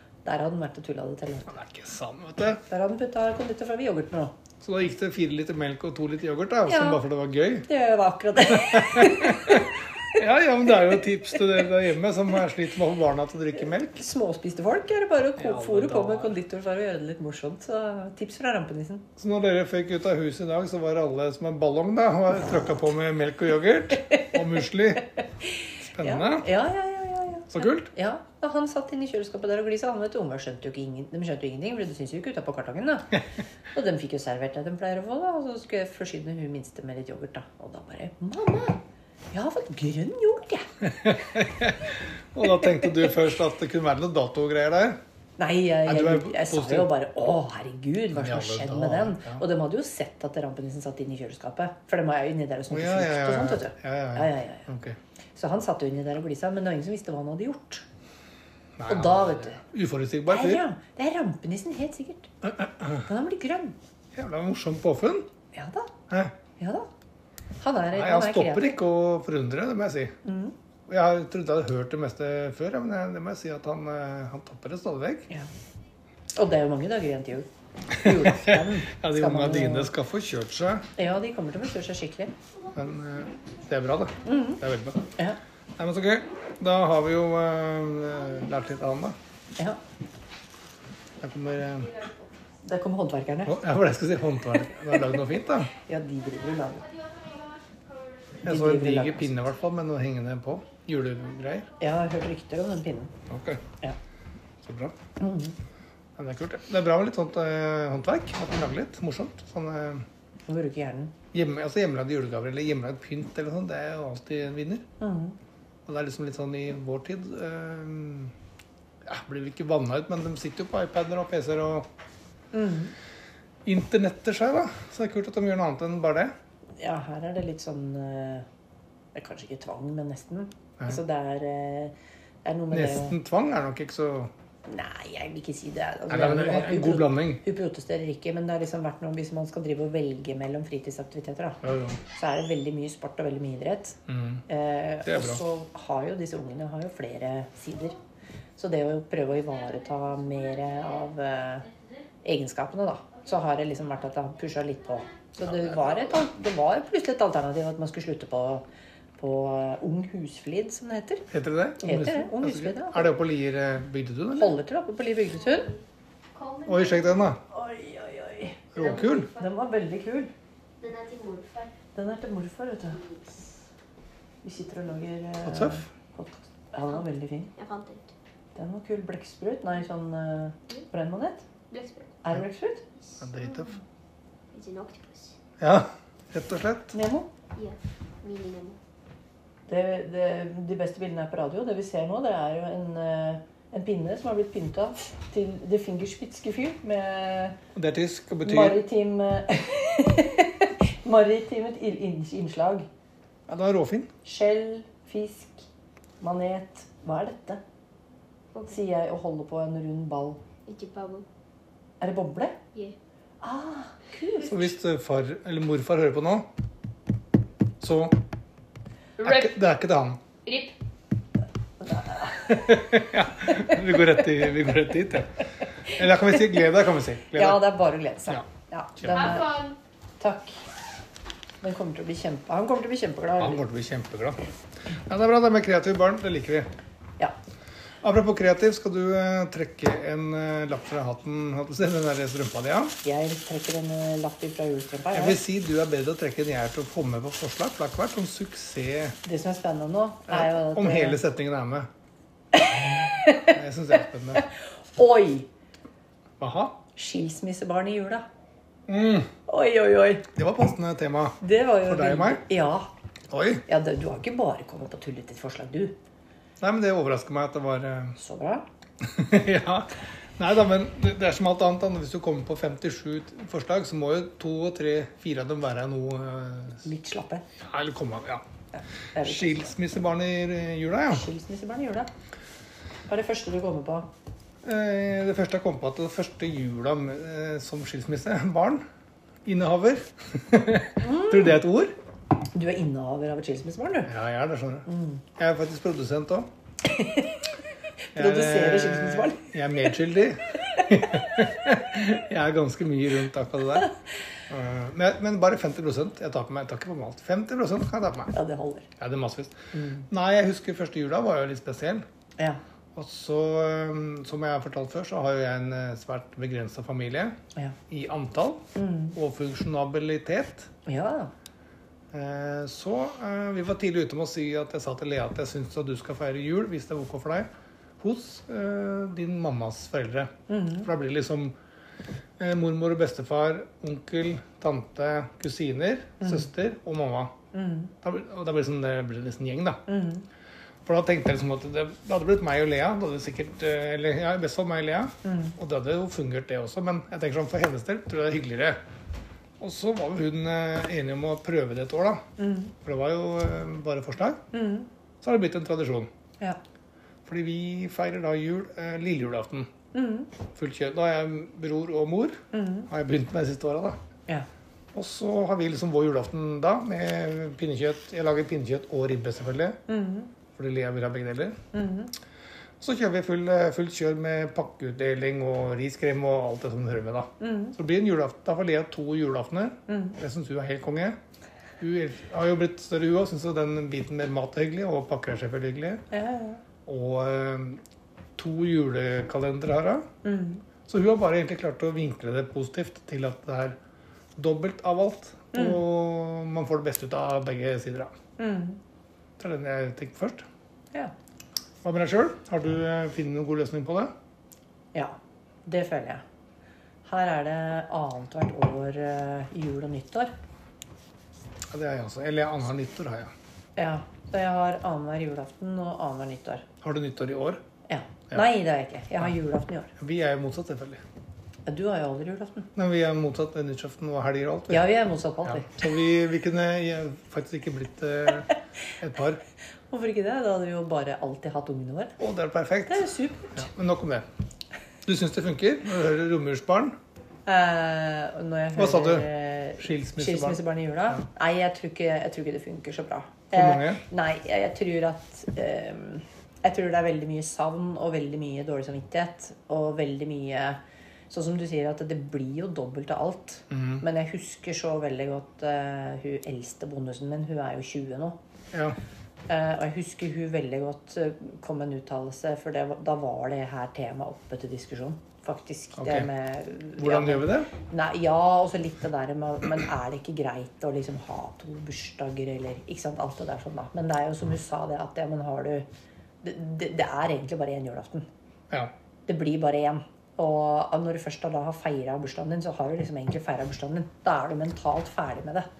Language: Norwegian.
Der hadde han vært og tulla det til. Men det er ikke sant, vet du. Der hadde han putta konditorfarve i yoghurten òg. Så da gikk det fire liter melk og to liter yoghurt, da, som Ja. bare for det var gøy. Det var akkurat det. Ja, ja, men Det er jo et tips til dere der hjemme som er sliter med å få barna til å drikke melk. Småspiste folk er det bare å Ja, ko- men fôre på da- med konditorfarve og gjøre det litt morsomt. Så tips fra rampenissen. Så når dere fikk ut av huset i dag, så var alle som en ballong da, og tråkka på med melk og yoghurt. Og musli. Ja, Spennende. ja, ja, ja, ja, ja. Så kult. Ja, da Han satt inne i kjøleskapet der og glisa. Han vet, du, unger skjønte jo ikke ingen, de skjønte jo ingenting, for de syntes jo ikke utapå kartongen. da. Og de fikk jo servert det de pleier å få. da, Og så skulle jeg forsyne hun minste med litt yoghurt. da. Og da bare 'Mamma, jeg har fått grønn yoghurt, jeg'. Og da tenkte du først at det kunne være noen datogreier der. Nei, jeg, Nei, jeg, du er jeg, sa positiv. jo bare 'Å, herregud, hva Ja, som har men skjedd da- med den?' ja. Og de hadde jo sett at rampenissen satt inne i kjøleskapet. For de er jo inni der og Å, smaker ja, ja, frukt og sånt, ja. vet du. ja, Ja, ja, ja, ja. ja. Ok. Så han satt jo inni der og glisa, men det var ingen som visste hva han hadde gjort. Nei, Og da, vet du Uforutsigbar Det er, fyr. ram, det er rampenissen, helt sikkert. Men han blir grønn. Jævla morsomt påfunn. Ja da. Hæ? Ja da. Han er, Nei, han han er stopper kreativ. ikke å forundre, det må jeg si. Og Jeg har- trodde jeg hadde hørt det meste før, ja, men jeg- det må jeg si at han, eh, han topper det stadig vekk. Ja. Og det er jo mange dager igjen til jul. Julaften. Ja, de skal man unga jo- dine skal få kjørt seg, Ja, de kommer til å forstyrre seg skikkelig. men eh, det er bra, det. Det er veldig bra. Ja. Nei, men så gøy. Da har vi jo eh, lært litt av han, da. ja. Her kommer eh, Der kommer håndverkerne. å, Ja, for jeg skal si håndverk. Du har lagd noe fint, da. Ja, de driver og lager. Jeg så en diger pinne, i hvert fall, med noe hengende på. Julegreier. Ja, jeg har hørt rykter om den pinnen. Ok, Ja. så bra. Ja, det er kult. det. Det er bra med litt sånt eh, håndverk. At man lager litt morsomt. Sånn eh, Må bruke hjernen. hjemme, altså hjemmelagde julegaver eller hjemmelagd pynt eller sånn, det er jo alltid en vinner. Mhm. Og det er liksom litt sånn i vår tid eh, ja, Blir vel ikke vanna ut, men de sitter jo på iPader og PC-er og Mm. internetter seg, da. Så det er kult at de gjør noe annet enn bare det. Ja, her er det litt sånn eh, Det er kanskje ikke tvang, men nesten. Ja. Altså, det er, eh, det er noe med det Nesten tvang er nok ikke så å Nei, jeg vil ikke si det. Altså, Nei, det det er er noe en, at en vi god pro- blanding. Vi protesterer ikke, men det har liksom vært noe hvis man skal drive og velge mellom fritidsaktiviteter, da. Ja, ja. Så er det veldig mye sport og veldig mye idrett. Mm. Eh, Det er og bra. så har jo disse ungene har jo flere sider. Så det å prøve å ivareta mer av eh, egenskapene, da, så har det liksom vært at det har pusha litt på. Så det var, et, al- det var plutselig et alternativ at man skulle slutte på, på eh, Ung husflid, som det heter. Heter det det? Heter det, Ung Husflid, ja. Er det oppe på Lier eh, bygdetun, eller? Holder til oppe på Liv Bygdetun. Oi, sjekk den, da. Oi, oi, oi. Råkul. Den var veldig kul. Den er til morfar. Den er til morfar, vet du. Vi sitter og lager eh, Og tøff. hot- Ja, den var veldig fin. Jeg fant ut. Den var kul. Blekksprut. Nei, sånn uh, brennmanet. Blekksprut. Er det blekksprut? Ja, Drittøff. It's an octopus. Ja, rett og slett. Nemo. Ja. Mini Nemo. Det, det, de beste bildene er på radio. Det vi ser nå, det er jo en, eh, en pinne som har blitt pynta til The Fingerspitz Gefühl med Og Det er tysk og betyr maritim eh, maritimet il- in- innslag. Ja, det er råfin. Skjell, fisk, manet. Hva er dette? Sier jeg og holder på en rund ball. It's a bubble. Er det boble? Yeah. Ah, kult. Så hvis eh, far eller morfar hører på nå, så er ikke, Det er ikke til han. Rip. Vi går rett, i, vi går rett dit, ja. Eller da kan vi si gled deg, kan vi si. Gled Ja, deg. det er bare å glede seg. Ja. Ja, den er, takk. Den kommer til å bli kjempe, han kommer til å bli Han kjempeglad. kommer til å bli kjempeglad. Ja, det er bra. Det er med kreative barn. Det liker vi. Ja. Apropos kreativ, skal du eh, trekke en eh, lapp fra hatten? holdt jeg på å si, Den der strømpa di, ja? Jeg trekker en eh, lapp fra julestrømpa. Jeg jeg. vil si du er bedre å trekke enn jeg er til å komme med på forslag. For det har ikke vært sånn suksess Det som er spennende nå, er jo at eh, om hele setningen er med. Det syns jeg er spennende. Oi! Aha. Skilsmissebarn i jula. Mm, Oi, oi, oi. det var passende tema. Det var jo For deg og meg? Ja. Oi. ja det, du har ikke bare kommet på tullete forslag, du. Nei, men det overrasker meg at det var eh, Så bra. Ja. Nei da, men det det er som alt annet. da. Hvis du kommer på 57 forslag, så må jo to og tre, fire av dem være noe eh, Litt slappe. Ja, eller komme av. Ja. Det er litt- Skilsmissebarn i eh, jula, ja. Skilsmissebarn i jula. Hva er det første du kommer på? Eh, Det første jeg kom på at det første jula eh, som skilsmisse, barn, innehaver. Tror du det er et ord? Du er innehaver av et skilsmissebarn, du. Ja, jeg er det, skjønner du. Jeg er faktisk produsent òg. Produserer skilsmissebarn. Jeg er medskyldig. jeg er ganske mye rundt akkurat det der. Eh, Men, men bare 50 Jeg tar på meg, jeg tar ikke på meg alt. 50 kan jeg ta på meg. Ja, det holder. Ja, det er massevis. Nei, jeg husker første jula var jo litt spesiell. Ja. Og så, eh, som jeg har fortalt før, så har jo jeg en eh, svært begrensa familie. Ja. i antall og funksjonabilitet. ja. Eh, Så eh, vi var tidlig ute med å si at jeg sa til Lea at jeg syns at du skal feire jul, hvis det er ok for deg, hos eh, din mammas foreldre. For da blir det liksom eh, mormor og bestefar, onkel, tante, kusiner, søster og mamma. Da, blir- og da blir det, sånn, det blir liksom en gjeng, da. For da tenkte jeg liksom at det, det hadde blitt meg og Lea. Det hadde sikkert, eh, eller ja, i best fall meg og Lea. Og det hadde jo fungert, det også. Men jeg tenker sånn, for hennes del tror jeg det er hyggeligere. Og så var vel hun eh, enig om å prøve det et år, da. For det var jo eh, bare forslag. Så har det blitt en tradisjon. ja. For Fordi vi feirer da jul eh, lille julaften. Fullt kjør. Da har jeg bror og mor. Mm-hmm. Har jeg begynt med de siste åra, da. Ja. Og så har vi liksom vår julaften da med pinnekjøtt. Jeg lager pinnekjøtt og ribbe, selvfølgelig. Fordi Lea vil ha begge deler. Mm-hmm. Så kjører vi full, eh, fullt kjør med pakkeutdeling og riskrem og alt det som hører med. Da Så det blir en julaften. Da får Lea to julaftener. Jeg syns hun er helt konge. Hun el- har jo blitt større, hun òg. Syns jo den biten med mat er hyggelig, og pakker er selvfølgelig hyggelig. Ja, ja. Og eh, to julekalendere har hun. Mm-hmm. Så hun har bare egentlig klart å vinkle det positivt til at det er dobbelt av alt. Og man får det beste ut av begge sider. da. Mm. Det er den jeg tenker først. ja. Hva med deg sjøl? Har du eh, funnet noen god løsning på det? Ja, det føler jeg. Her er det annethvert år eh, jul og nyttår. Ja, det har jeg også. Eller annet nyttår har jeg. Ja, så jeg har annenhver julaften og annenhver nyttår. Har du nyttår i år? Ja. Ja. Nei, det har jeg ikke. Jeg har julaften i år. Vi er jo motsatt, selvfølgelig. Ja, du har jo aldri julaften. Nei, vi er motsatt ved nyttårsaften og helger og alt. vi. Ja, vi er motsatt på Ja. alt, vi. Så vi, vi kunne eh, faktisk ikke blitt eh, et par. Hvorfor ikke det? Da hadde vi jo bare alltid hatt ungene våre. Å, det er perfekt. Det er jo supert. Men nok om det. Du syns det funker når du hører romjulsbarn? Eh, og når jeg Hva sa du? eh, Skilsmissebarn. Skilsmissebarn i jula? Nei, jeg tror, ikke, jeg tror ikke det funker så bra. For mange? Eh, nei, jeg, jeg tror at eh, Jeg tror det er veldig mye savn og veldig mye dårlig samvittighet. Og veldig mye Sånn som du sier, at det blir jo dobbelt av alt. Mhm. Men jeg husker så veldig godt eh, hun eldste bondusen min. Hun er jo 20 nå. Ja. Eh, og jeg husker hun veldig godt eh, kom med en uttalelse, for det, var- da var det her temaet oppe til diskusjon. Faktisk. Ok. Det med Hvordan ja, gjør vi det? Nei, ja, og så litt det der med Men er det ikke greit å liksom ha to bursdager, eller ikke sant, alt det der sånn, da. Men det er jo som du sa, det at ja, men har du Det, det, det er egentlig bare én julaften. Ja. Det blir bare én. Og når du først da har feira bursdagen din, så har du liksom egentlig feira bursdagen din. Da er du mentalt ferdig med det.